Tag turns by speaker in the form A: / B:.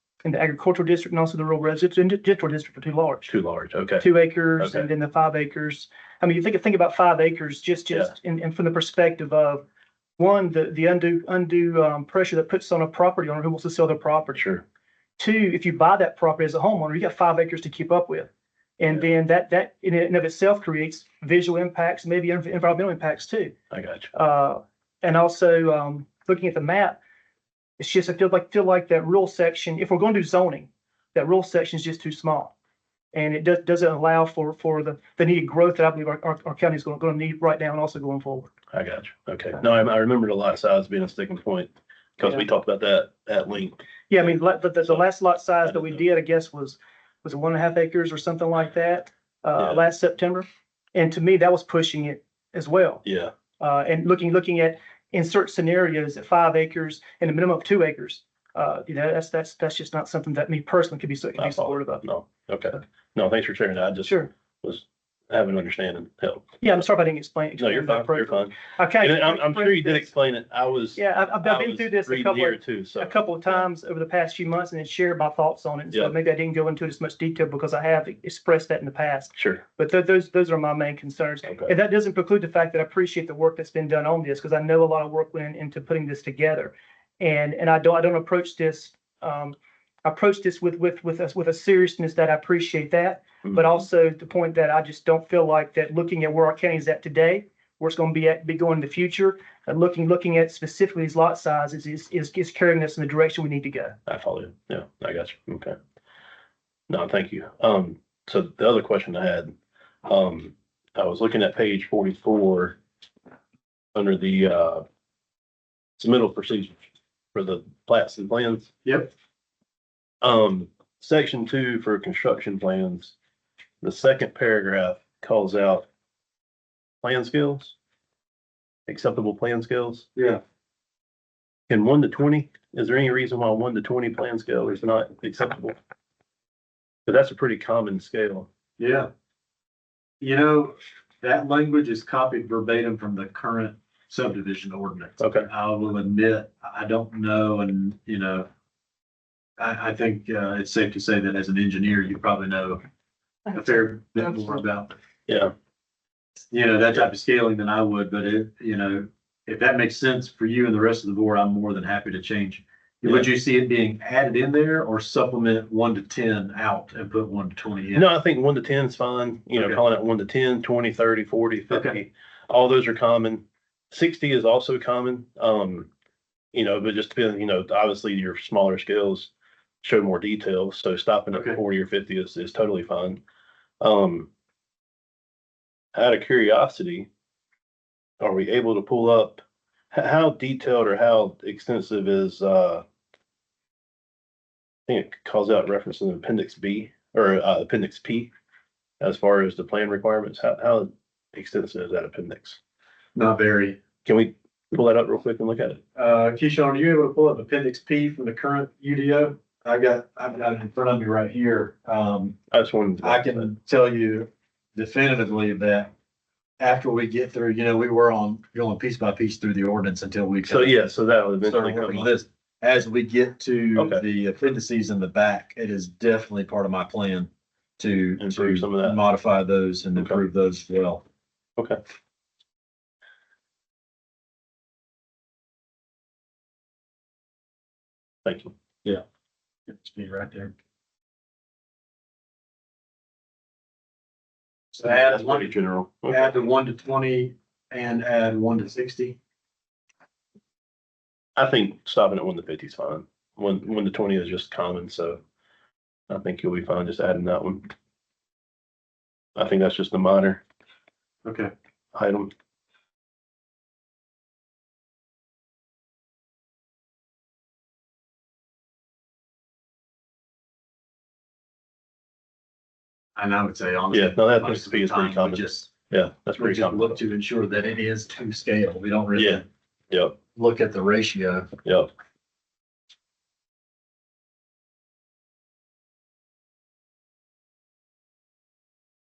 A: in the agricultural district and also the rural residential district are too large.
B: Too large, okay.
A: Two acres
B: Okay.
A: and then the five acres. I mean, you think, think about five acres, just, just, and, and from the perspective of one, the, the undue, undue, um, pressure that puts on a property owner who wants to sell their property.
B: Sure.
A: Two, if you buy that property as a homeowner, you got five acres to keep up with. And then that, that in and of itself creates visual impacts, maybe env- environmental impacts too.
B: I got you.
A: Uh, and also, um, looking at the map, it's just, I feel like, feel like that rural section, if we're going to do zoning, that rural section is just too small. And it does, doesn't allow for, for the, the needed growth that I believe our, our, our county is going, going to need right now and also going forward.
B: I got you. Okay. No, I, I remembered a lot of size being a sticking point because we talked about that at length.
A: Yeah, I mean, like, the, the, the last lot size that we did, I guess, was, was one and a half acres or something like that,
B: Yeah.
A: uh, last September. And to me, that was pushing it as well.
B: Yeah.
A: uh, and looking, looking at insert scenarios at five acres and a minimum of two acres. Uh, you know, that's, that's, that's just not something that me personally could be, so- could
B: I
A: be
B: follow.
A: supportive of.
B: No. Okay. No, thanks for sharing that. I just
A: Sure.
B: was having an understanding. Help.
A: Yeah, I'm sorry if I didn't explain.
B: No, you're
A: explain that
B: fine. You're
A: properly.
B: fine.
A: I kind
B: And
A: of-
B: I'm, I'm sure you did explain it. I was.
A: Yeah, I've, I've
B: I
A: been
B: was
A: through this a
B: reading
A: couple
B: here
A: of,
B: Too, so.
A: a couple of times over the past few months and then shared my thoughts on it.
B: Yeah.
A: So maybe I didn't go into it as much detail because I have expressed that in the past.
B: Sure.
A: But tho- those, those are my main concerns.
B: Okay.
A: And that doesn't preclude the fact that I appreciate the work that's been done on this, because I know a lot of work went into putting this together. And, and I don't, I don't approach this, um, I approach this with, with, with us, with a seriousness that I appreciate that. But also the point that I just don't feel like that looking at where our county's at today, where it's gonna be at, be going in the future, and looking, looking at specifically these lot sizes is, is, is carrying us in the direction we need to go.
B: I follow you. Yeah, I got you. Okay. No, thank you. Um, so the other question I had, um, I was looking at page forty-four under the, uh, submittal procedures for the plats and plans.
C: Yep.
B: Um, section two for construction plans, the second paragraph calls out plan skills, acceptable plan skills.
C: Yeah.
B: Can one to twenty, is there any reason why one to twenty plan scale is not acceptable? But that's a pretty common scale.
C: Yeah. You know, that language is copied verbatim from the current subdivision ordinance.
B: Okay.
C: I will admit, I don't know, and, you know, I, I think, uh, it's safe to say that as an engineer, you probably know a fair bit more about,
B: Yeah,
C: you know, that type of scaling than I would, but it, you know, if that makes sense for you and the rest of the board, I'm more than happy to change. Would you see it being added in there or supplement one to ten out and put one to twenty in?
B: no, I think one to ten is fine, you know,
C: Okay.
B: calling it one to 10, 20, 30, 40, 50.
C: Okay.
B: All those are common. Sixty is also common, um, you know, but just depending, you know, obviously your smaller scales show more detail, so stopping
C: Okay.
B: at forty or fifty is, is totally fine. Um, out of curiosity, are we able to pull up, h- how detailed or how extensive is, uh, I think it calls out reference in appendix B or uh, appendix P as far as the plan requirements, how, how extensive is that appendix?
C: Not very.
B: Can we pull that up real quick and look at it?
C: Uh, Keyshawn, are you able to pull up appendix P from the current UDO? I got, I've got it in front of me right here. Um,
B: I just wanted. to-
C: I can tell you definitively that after we get through, you know, we were on, going piece by piece through the ordinance until we.
B: So, yeah, so that would
C: So
B: eventually come
C: we're-
B: up.
C: this- As we get to
B: Okay.
C: the appendices in the back, it is definitely part of my plan to,
B: Improve some of that.
C: to modify those and
B: Okay.
C: improve those as well.
B: Thank you.
C: It's me right there. So add
B: That's
C: one,
B: pretty general. Okay.
C: add the one to twenty and add one to sixty.
B: I think stopping at one to fifty is fine. One, one to twenty is just common, so I think you'll be fine just adding that one. I think that's just a minor
C: Okay.
B: item.
C: And I would say honestly.
B: Yeah, no, that
C: most
B: appears
C: of the
B: pretty
C: time,
B: common.
C: We just,
B: Yeah, that's
C: we
B: pretty
C: just
B: common.
C: look to ensure that it is to scale. We don't
B: Yeah.
C: really
B: Yep,
C: look at the ratio.
B: yep.